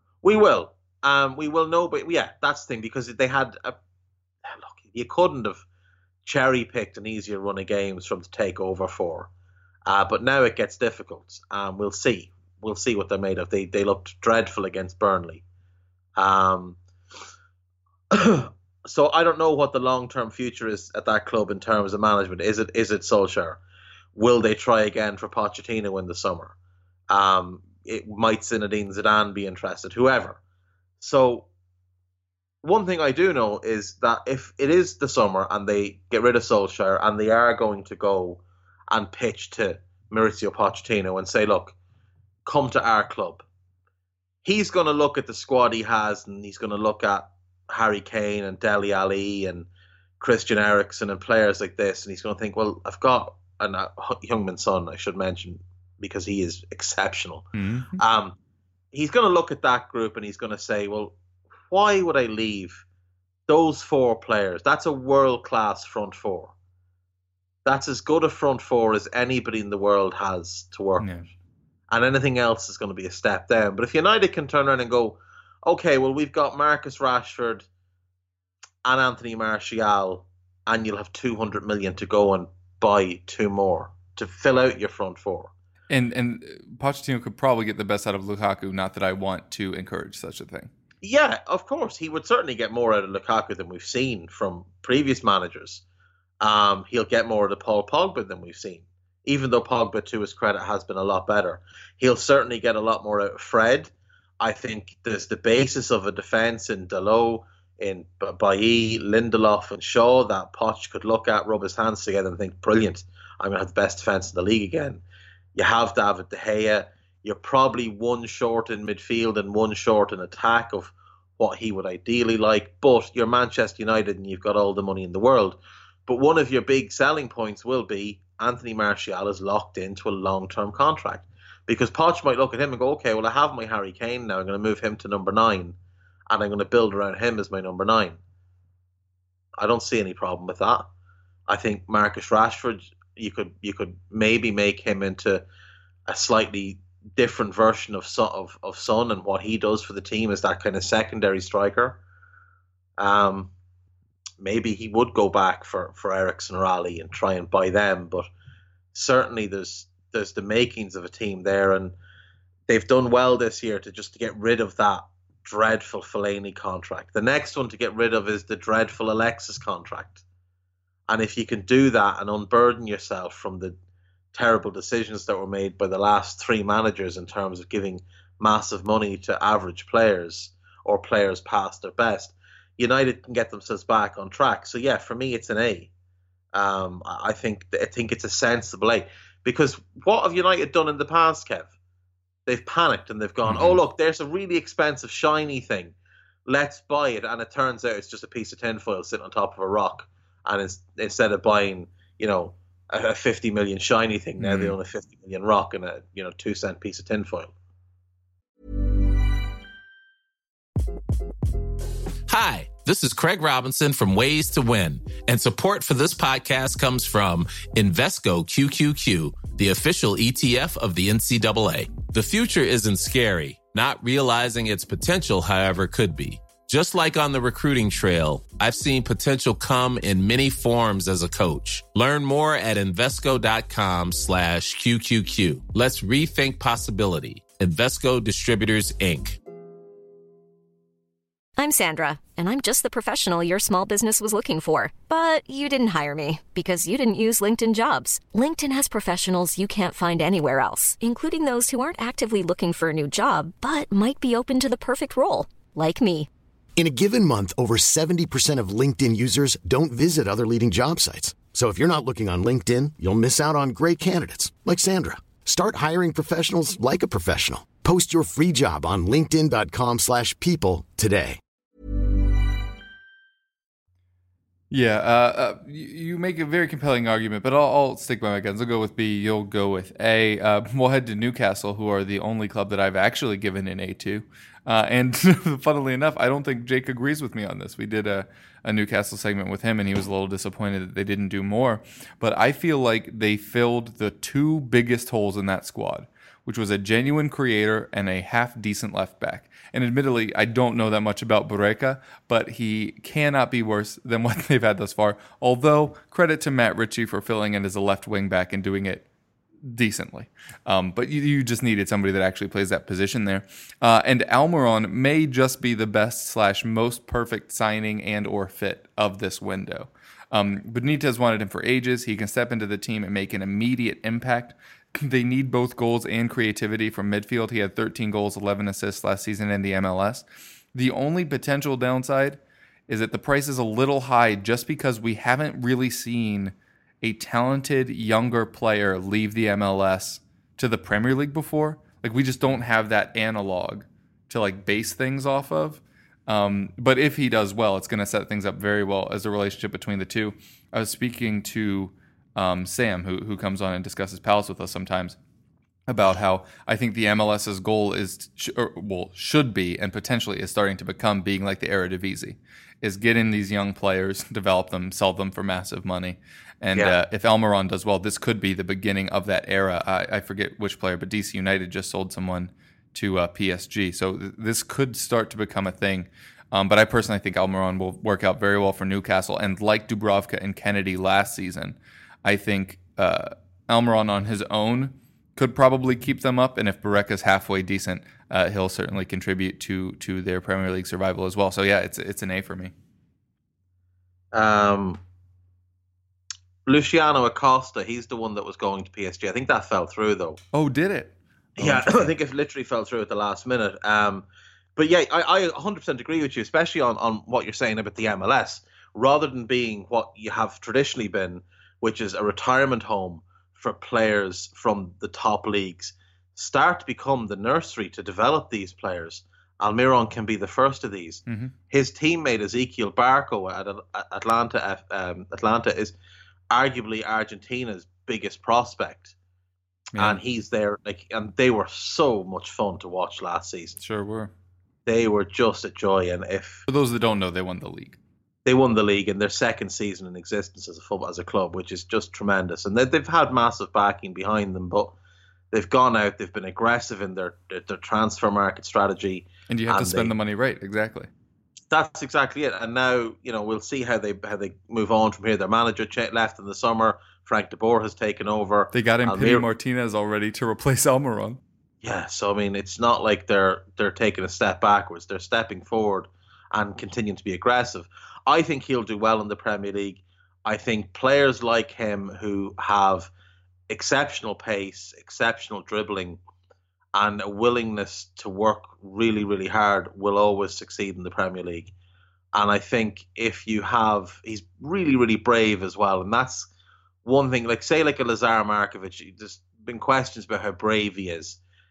We will. Um, we will know, but yeah, that's the thing because they had a look. You couldn't have cherry picked an easier run of games from to take over for, uh, but now it gets difficult. Um, we'll see. We'll see what they're made of. They they looked dreadful against Burnley. Um, so I don't know what the long term future is at that club in terms of management. Is it is it Solskjaer? Will they try again for Pochettino in the summer? Um, it might Zinedine Zidane be interested? Whoever. So one thing I do know is that if it is the summer and they get rid of Solskjaer and they are going to go and pitch to Mauricio Pochettino and say, look, come to our club. he's going to look at the squad he has, and he's going to look at Harry Kane and Dele Alli and Christian Eriksen and players like this, and he's going to think, well, I've got uh, Heung-min Son, I should mention, because he is exceptional. Mhm. Um, he's going to look at that group and he's going to say, well, why would I leave those four players? That's a world class front four. That's as good a front four as anybody in the world has to work Yeah. with. And anything else is going to be a step down. But if United can turn around and go, okay, well, we've got Marcus Rashford and Anthony Martial, and you'll have 200 million to go and buy two more to fill out your front four. And and Pochettino could probably get the best out of Lukaku. Not that I want to encourage such a thing. Yeah, of course. He would certainly get more out of Lukaku than we've seen from previous managers. Um, he'll get more out of Paul Pogba than we've seen. Even though Pogba, to his credit, has been a lot better. He'll certainly get a lot more out of Fred. I think there's the basis of a defence in Dalot, in Bailly, Lindelof, and Shaw that Poch could look at, rub his hands together, and think, brilliant, I'm going to have the best defence in the league again. You have David De Gea. You're probably one short in midfield and one short in attack of what he would ideally like. But you're Manchester United and you've got all the money in the world. But one of your big selling points will be Anthony Martial is locked into a long term contract. Because Poch might look at him and go, okay, well, I have my Harry Kane now. I'm going to move him to number nine and I'm going to build around him as my number nine. I don't see any problem with that. I think Marcus Rashford, you could you could maybe make him into a slightly different version of Son, of, of Son and what he does for the team as that kind of secondary striker. Um, maybe he would go back for for Eriksen or Alli and try and buy them, but certainly there's there's the makings of a team there, and they've done well this year to just to get rid of that dreadful Fellaini contract. The next one to get rid of is the dreadful Alexis contract. And if you can do that and unburden yourself from the terrible decisions that were made by the last three managers in terms of giving massive money to average players or players past their best, United can get themselves back on track. So yeah, for me, it's an A. Um, I think I think it's a sensible A because what have United done in the past, Kev? They've panicked and they've gone, oh look, there's a really expensive shiny thing. Let's buy it, and it turns out it's just a piece of tinfoil sitting on top of a rock. And instead of buying, you know, a, a 50 million shiny thing, now they Mhm. own a 50 million rock and a you know two cent piece of tinfoil. Hi, this is Craig Robinson from Ways to Win, and support for this podcast comes from Invesco QQQ, the official ETF of the NCAA. The future isn't scary. Not realizing its potential, however, could be. Just like on the recruiting trail, I've seen potential come in many forms as a coach. Learn more at Invesco.com slash QQQ. Let's rethink possibility. Invesco Distributors, Inc. I'm Sandra, and I'm just the professional your small business was looking for. But you didn't hire me because you didn't use LinkedIn jobs. LinkedIn has professionals you can't find anywhere else, including those who aren't actively looking for a new job but might be open to the perfect role, like me. In a given month, over 70% of LinkedIn users don't visit other leading job sites. So if you're not looking on LinkedIn, you'll miss out on great candidates like Sandra. Start hiring professionals like a professional. Post your free job on linkedin.com/people today. Yeah, uh, uh, you, make a very compelling argument, but I'll, I'll stick by my guns. I'll go with B. You'll go with A. Uh, we'll head to Newcastle, who are the only club that I've actually given an A to. Uh, and funnily enough, I don't think Jake agrees with me on this. We did a, a Newcastle segment with him, and he was a little disappointed that they didn't do more. But I feel like they filled the two biggest holes in that squad, which was a genuine creator and a half decent left back. And admittedly, I don't know that much about Barreca, but he cannot be worse than what they've had thus far. Although, credit to Matt Ritchie for filling in as a left wing back and doing it decently. Um, but you, you just needed somebody that actually plays that position there. Uh, and Almiron may just be the best slash most perfect signing and or fit of this window. Um, Benitez wanted him for ages. He can step into the team and make an immediate impact. They need both goals and creativity from midfield. He had 13 goals, 11 assists last season in the MLS. The only potential downside is that the price is a little high just because we haven't really seen a talented younger player leave the MLS to the Premier League before. Like we just don't have that analog to like base things off of. Um, but if he does well, it's going to set things up very well as a relationship between the two. I was speaking to um, Sam, who who comes on and discusses Palace with us sometimes, about how I think the MLS's goal is, sh- or, well, should be, and potentially is starting to become being like the Eredivisie, is get in these young players, develop them, sell them for massive money. And Yeah. uh, if Almiron does well, this could be the beginning of that era. I, I forget which player, but DC United just sold someone to uh, PSG, so th- this could start to become a thing. Um, but I personally think Almiron will work out very well for Newcastle, and like Dubravka and Kennedy last season, I think uh, Almiron on his own could probably keep them up, and if Barreca's halfway decent, uh, he'll certainly contribute to to their Premier League survival as well. So yeah, it's it's an A for me. Um, Luciano Acosta, he's the one that was going to PSG. I think that fell through though. Oh, did it? Oh, yeah. I think it literally fell through at the last minute. Um, but yeah, I, I 100% agree with you, especially on, on what you're saying about the MLS. Rather than being what you have traditionally been, which is a retirement home for players from the top leagues, start to become the nursery to develop these players. Almiron can be the first of these. Mhm. His teammate Ezequiel Barco at at Atlanta, um, Atlanta is arguably Argentina's biggest prospect Yeah, and he's there like and they were so much fun to watch last season sure were. they were just a joy and if For those that don't know, they won the league. They won the league in their second season in existence as a football as a club which is just tremendous. And they, they've had massive backing behind them but they've gone out they've been aggressive in their their, their transfer market strategy. And you have to spend they- the money right, exactly. that's exactly it. And now you know we'll see how they how they move on from here. Their manager left in the summer. Frank de Boer has taken over. They got in Almir- Martinez already to replace Almiron. Yeah, so I mean, it's not like they're they're taking a step backwards; they're stepping forward and continuing to be aggressive. I think he'll do well in the Premier League. I think players like him who have exceptional pace, exceptional dribbling, and a willingness to work really, really hard will always succeed in the Premier League. And I think if you have, he's really, really brave as well, and that's one thing. Like say, like a Lazar Markovic, there's been questions about how brave he is